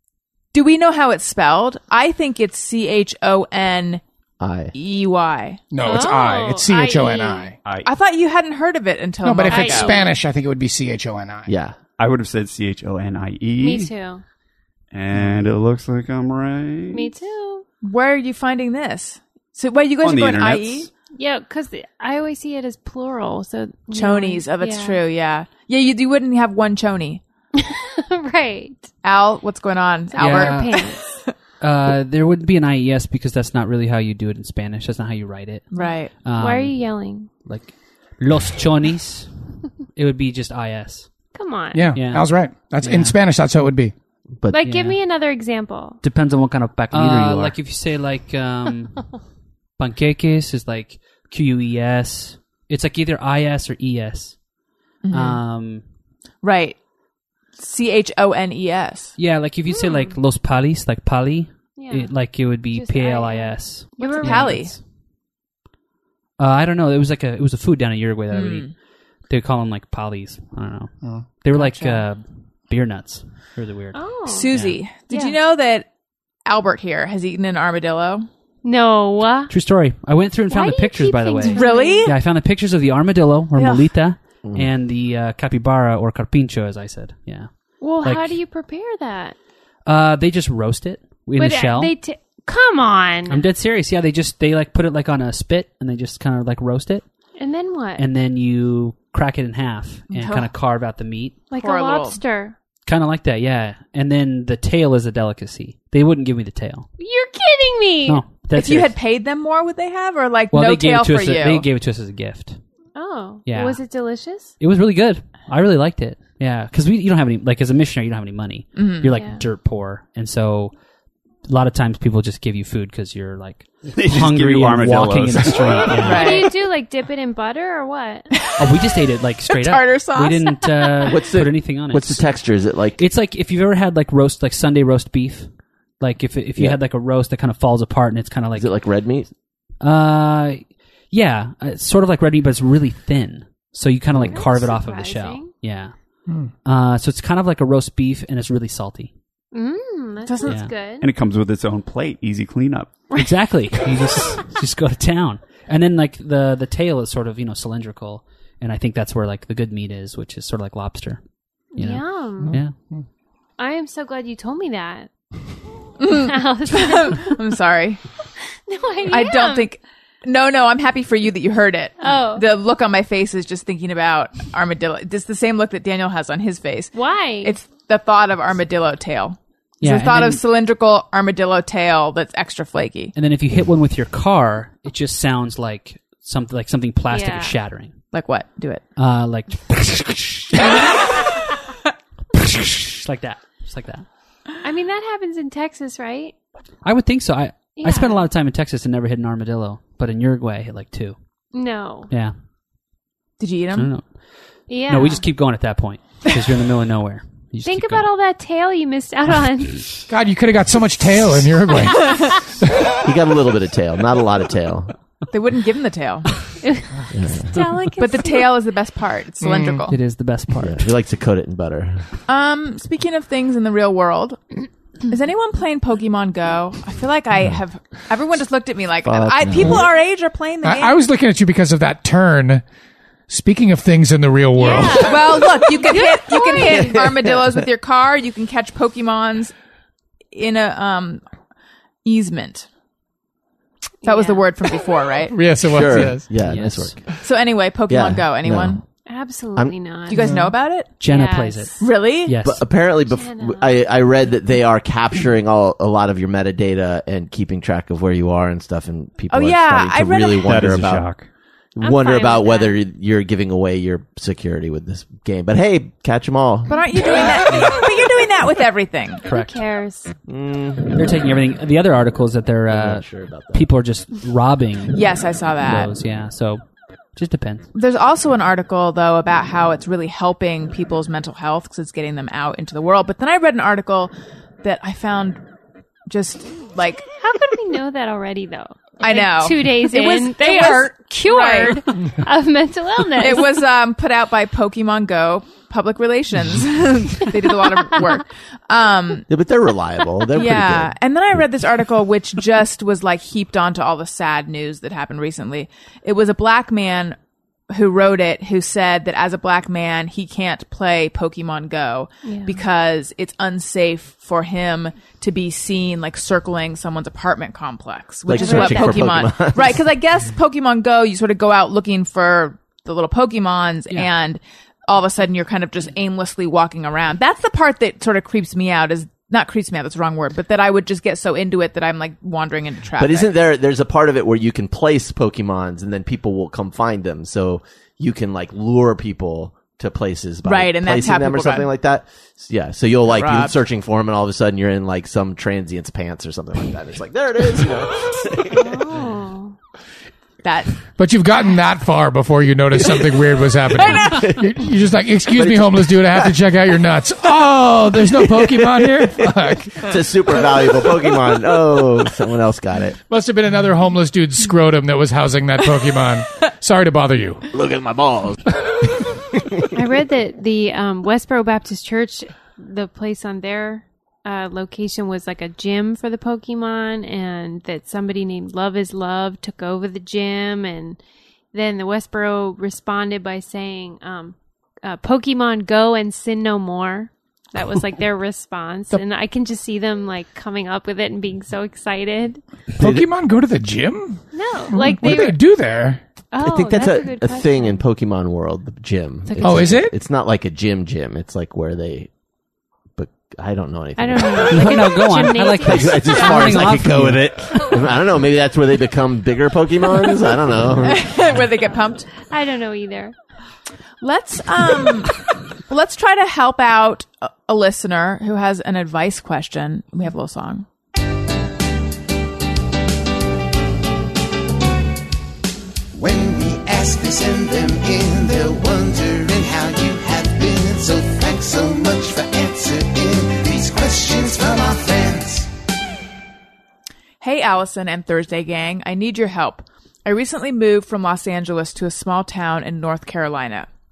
do we know how it's spelled? I think it's C H O N I. E Y. No, it's Oh, I. It's C H O N I. I I thought you hadn't heard of it until. No, but if I- it's Spanish, I think it would be C H O N I. Yeah. I would have said C H O N I E. me too. And it looks like I'm right. Me too. where are you finding this? So, wait, you guys On are the going E? internet. IE? Yeah, because I always see it as plural. So you know, Chonies, of it's yeah. true, yeah. Yeah, you, you wouldn't have one choni. right. Al, what's going on? Albert? Our pants. Uh, there would be an IES because that's not really how you do it in Spanish. That's not how you write it. Right. Um, Why are you yelling? like Los Chonis? it would be just IS. Come on. Yeah, Yeah. Al's right. That's in Spanish. That's how it would be. But Like, give Yeah. me another example. Depends on what kind of back meter Uh, you are. like Like if you say like um, panqueques is like QUES. It's like either IS or ES. Mm-hmm. Um, Right. C H O N E S. yeah, like if you say like Los Palis, like Pali, Hmm. Yeah. it, like it would be Just P A L I S. You What's were a Pally. Uh, I don't know. It was like a it was a food down in Uruguay that I would Hmm. eat. They would call them like Palis. I don't know. they were like uh, beer nuts. Really weird. oh Susie, did Yeah. you know that Albert here has eaten an armadillo? no. True story. I went through and Why found do the you pictures, keep by the things way. Really? Yeah, I found the pictures of the armadillo or Yeah. molita and the uh, capybara or carpincho, as I said. Yeah, Well, Like- how do you prepare that? uh, they just roast it in but the uh, shell. They t- come on. I'm dead serious. Yeah, they just they like put it like on a spit and they just kind of like roast it and then what? and then you crack it in half and Oh. kind of carve out the meat, like a Poor little- lobster. kind of like that. Yeah, and then the tail is a delicacy. They wouldn't give me the tail. You're kidding me. No, that's if you had paid them more, would they have? Or like well, no they gave tail it to for us. you? They gave it to us as a gift. Oh. Yeah. Was it delicious? It was really good. I really liked it. Yeah, because we you don't have any like as a missionary you don't have any money. Mm-hmm. You're like Yeah. dirt poor, and so a lot of times people just give you food because you're like They just give hungry you and walking in armadillos. the street. Yeah. What do Right. you do? Like dip it in butter or what? oh, we just ate it like straight Tartar up. sauce? We didn't uh, What's put the- anything on it. what's the texture? Is it like it's like if you've ever had like roast like Sunday roast beef. Like if if you Yeah. had like a roast that kind of falls apart and it's kind of like is it like red meat? uh yeah it's sort of like red meat but it's really thin so you kind of like carve it off of the shell surprising. yeah uh so it's kind of like a roast beef and it's really salty Mmm. That Doesn't- sounds Yeah. good. And it comes with its own plate. Easy cleanup. Exactly. You just just go to town, and then like the the tail is sort of you know cylindrical, and I think that's where like the good meat is, which is sort of like lobster. You know? Yum. Yeah. I am so glad you told me that. Allison. I'm sorry. No, I, I don't am. think. No, no, I'm happy for you that you heard it. Oh. The look on my face is just thinking about armadillo. It's the same look that Daniel has on his face. Why? It's the thought of armadillo tail. It's Yeah, the thought and of then- cylindrical armadillo tail that's extra flaky, And then if you hit one with your car, it just sounds like something like something plastic Yeah. is shattering. like what? Do it. Uh, like like that, just like that. I mean, that happens in Texas, right? I would think so. I Yeah. I spent a lot of time in Texas and never hit an armadillo, but in Uruguay I hit like two. No. Yeah. Did you eat I don't them? know. Yeah. No, we just keep going at that point because you're in the middle of nowhere. You just Think keep about going. all that tail you missed out on. God, you could have got so much tail in Uruguay. You got a little bit of tail, not a lot of tail. They wouldn't give him the tail. Delicacy. But the tail is the best part. It's cylindrical. It is the best part. Yeah, he likes to coat it in butter. Um, speaking of things in the real world, is anyone playing Pokemon Go? I feel like I have. Everyone just looked at me like I, people our age are playing the game. I, I was looking at you because of that turn. Speaking of things in the real world, well, look, you can hit you can hit armadillos with your car. You can catch Pokemon's in a um easement. That was the Yeah. word from before, right? Yes, it was. Sure. Yes. Yeah, Yes. nice work. So anyway, Pokemon Yeah, Go. Anyone? no. Absolutely not. Do you guys know about it? Jenna Yes. plays it. Really? Yes. But uh, apparently, bef- I, I read that they are capturing all a lot of your metadata and keeping track of where you are and stuff, and people Oh, are yeah, starting to I read really it. wonder is a about shock. I'm wonder fine about with whether you're giving away your security with this game. But hey, catch them all. But aren't you doing that? but you're doing that with everything. Who Correct. cares? They're taking everything. The other articles that they're uh, not sure about that. people are just robbing Yes, I saw that. those. Yeah. So just depends. There's also an article though about how it's really helping people's mental health because it's getting them out into the world. But then I read an article that I found just like How could we know that already, though? I know. Two days It in, was- they it was- are cured of mental illness. it was um, put out by Pokemon Go public relations. they did a lot of work. Yeah, but they're reliable. They're yeah. pretty And then I read this article which just was like heaped onto all the sad news that happened recently. It was a black man who wrote it who said that as a black man he can't play Pokemon Go because it's unsafe for him to be seen like circling someone's apartment complex, which Like is what searching for Pokemon, Pokemon. right? Because I guess Pokemon Go, you sort of go out looking for the little Pokemons and all of a sudden you're kind of just aimlessly walking around. That's the part that sort of creeps me out is not creeps me out, that's the wrong word, but that I would just get so into it that I'm like wandering into traffic. But isn't there? There's a part of it where you can place Pokemons, and then people will come find them. So you can like lure people to places, by Right, and that's placing how them or people run. something like that. S- Yeah. So you'll like you're Robbed. searching for them, and all of a sudden you're in like some transient's pants or something like that. It's like there it is. You know? Oh. that But you've gotten that far before you noticed something weird was happening. You- You're just like, excuse me, homeless dude, I have to check out your nuts. Oh, there's no Pokemon here? Fuck. it's a super valuable Pokemon. Oh, someone else got it. Must have been another homeless dude's scrotum that was housing that Pokemon. Sorry to bother you. Look at my balls. I read that the um, Westboro Baptist Church, the place on their uh, location was like a gym for the Pokemon, and that somebody named Love is Love took over the gym. And then the Westboro responded by saying, um, uh, Pokemon Go and Sin No More. That was like their response. And I can just see them like coming up with it and being so excited. Pokemon go to the gym? No, Oh, like What they do they were. do there? Oh, I think that's, a, good a, question. thing in Pokemon World, the gym. It's Oh, is it? It's not like a gym gym. It's like where they. But I don't know anything. I don't about know. No, Like no, a go on. I like gymnasium. that. That's as I'm far as learning a I lot could from go you. with it. I don't know. Maybe that's where they become bigger Pokemons. I don't know. where they get pumped. I don't know either. Let's um let's try to help out a, a listener who has an advice question. We have a little song. When we ask, they send them in. They're wondering how you have been. So thanks so much for answering these questions from our fans. Hey, Allison and Thursday Gang, I need your help. I recently moved from Los Angeles to a small town in North Carolina.